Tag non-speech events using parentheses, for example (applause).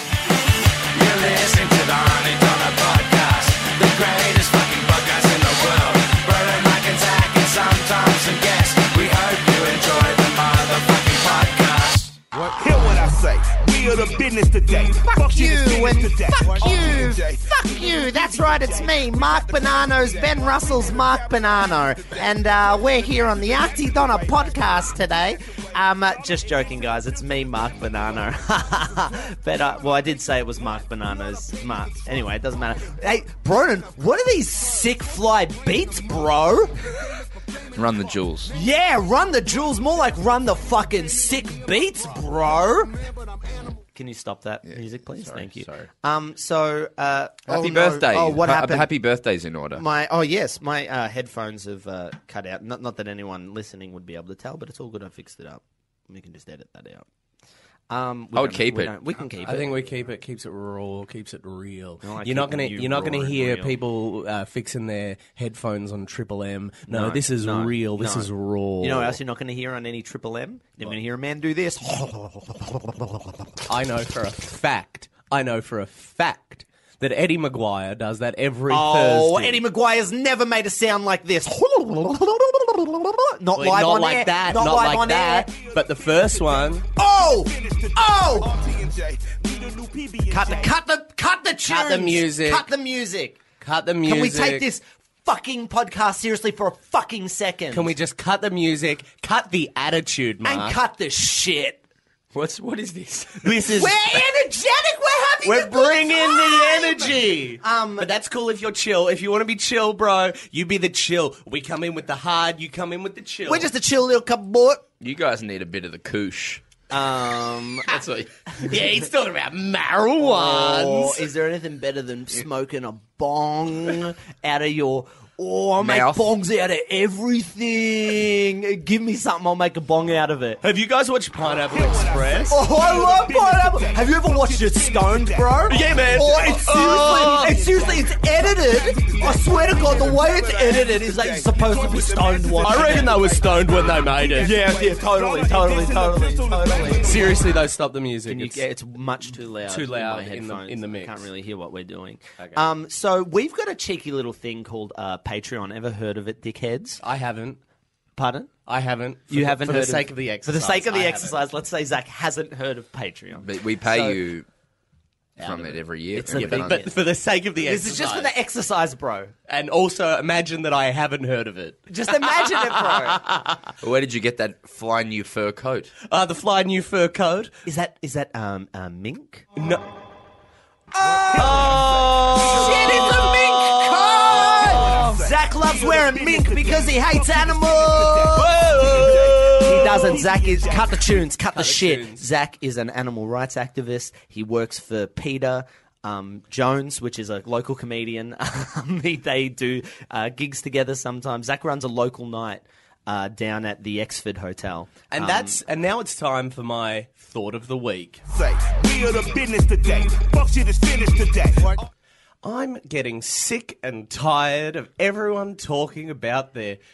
listen to the Honey Dollar Podcast, the greatest fucking podcast in the world. Brian McIntyre and Sam Thompson guest. We hope you enjoy the motherfucking podcast. Hear what I say. We are the business today. Fuck, you, and today. fuck you, Today. fuck you. That's right, it's me, Mark Bonanno's Ben Russell's Mark Bonanno, and uh, we're here on the Artie Donna podcast today. Um, uh, just joking, guys. It's me, Mark Bonanno. (laughs) but uh, well, I did say it was Mark Bonanno's Mark. Anyway, it doesn't matter. Hey, Broden, what are these sick fly beats, bro? Run the jewels. Yeah, run the jewels. More like run the fucking sick beats, bro. Can you stop that music, please? Sorry, Thank you. sorry. Um. So, uh, Happy oh, no. birthday. Oh, what Ha- happened? Happy birthday's in order. (laughs) My oh yes, my uh, headphones have uh, cut out. Not not that anyone listening would be able to tell, but it's all good. I fixed it up. We can just edit that out. Um, we I would don't- keep we it. don't- We can keep I it. think we keep it keeps it raw, keeps it real. like you're not keeping gonna you you are not raw gonna and hear real. people uh, fixing their headphones on Triple M. No, No, this is no, real. This no. is raw. you know what else you're not going to hear on any Triple M? You're going to hear a man do (laughs) this. I know for a fact. I know for a fact that Eddie Maguire does that every Oh, Thursday. Eddie Maguire's never made a sound like this. Not Wait, live not on like air. that. Not, Not, live like on that. air. But the first one. Oh, oh! RT&J. We the new PB&J. Cut the, cut the, cut the tunes. Cut the music. Cut the music. Cut the music. Can we take this fucking podcast seriously for a fucking second? Can we just cut the music? Cut the attitude, Mark. And cut the shit. What's what is this? This is. We're energetic. We're having. We're a good bringing the time. energy. Um, but that's cool if you're chill. If you want to be chill, bro, you be the chill. We come in with the hard. You come in with the chill. We're just a chill little couple. boy. (laughs) You guys need a bit of the koosh. Um. That's what. (laughs) yeah. He's talking about marijuana. Or is there anything better than smoking a bong out of your? Oh, I make Mouth. bongs out of everything. Give me something, I'll make a bong out of it. Have you guys watched Pineapple Express? Oh, I love pineapple. Have you ever watched it stoned, bro? Yeah, man. Oh, it's seriously, Oh. it's seriously, it's edited. I swear to God, the way it's edited is like you're supposed to be stoned watching. I reckon it. they were stoned when they made it. Yeah, yeah, totally, totally, totally, totally. Seriously, though, stop the music. Can you It's- get- it's much too loud. Too in, loud my in the- headphones. in the I mix. can't really hear what we're doing. Um, so we've got a cheeky little thing called uh, Patreon. Ever heard of it, dickheads? I haven't. Pardon? I haven't. For you the- haven't for heard the sake of, the For exercise. the sake of the I haven't. exercise, let's say Zach hasn't heard of Patreon. (laughs) But we pay you from it every year. It's a Yeah, big- but but- For the sake of the This exercise. is just for the exercise, bro. and also imagine that I haven't heard of it. Just imagine it, bro. Where did you get that fly new fur coat? Uh, the fly new fur coat. (laughs) Is that is that um uh, mink? Oh! No. Shit, it's a mink coat. Zach loves wearing mink because he hates animals. He doesn't. Zach is cut the tunes, cut, the, shit. tunes. Zach is an animal rights activist. He works for Peter. Um, Jones, which is a local comedian, (laughs) Um, he- they do uh, gigs together sometimes. Zach runs a local night uh, down at the Exford Hotel, And Um, that's and now it's time for my thought of the week. Say, We are the business today. Fuck shit is finished today. I'm getting sick and tired of everyone talking about their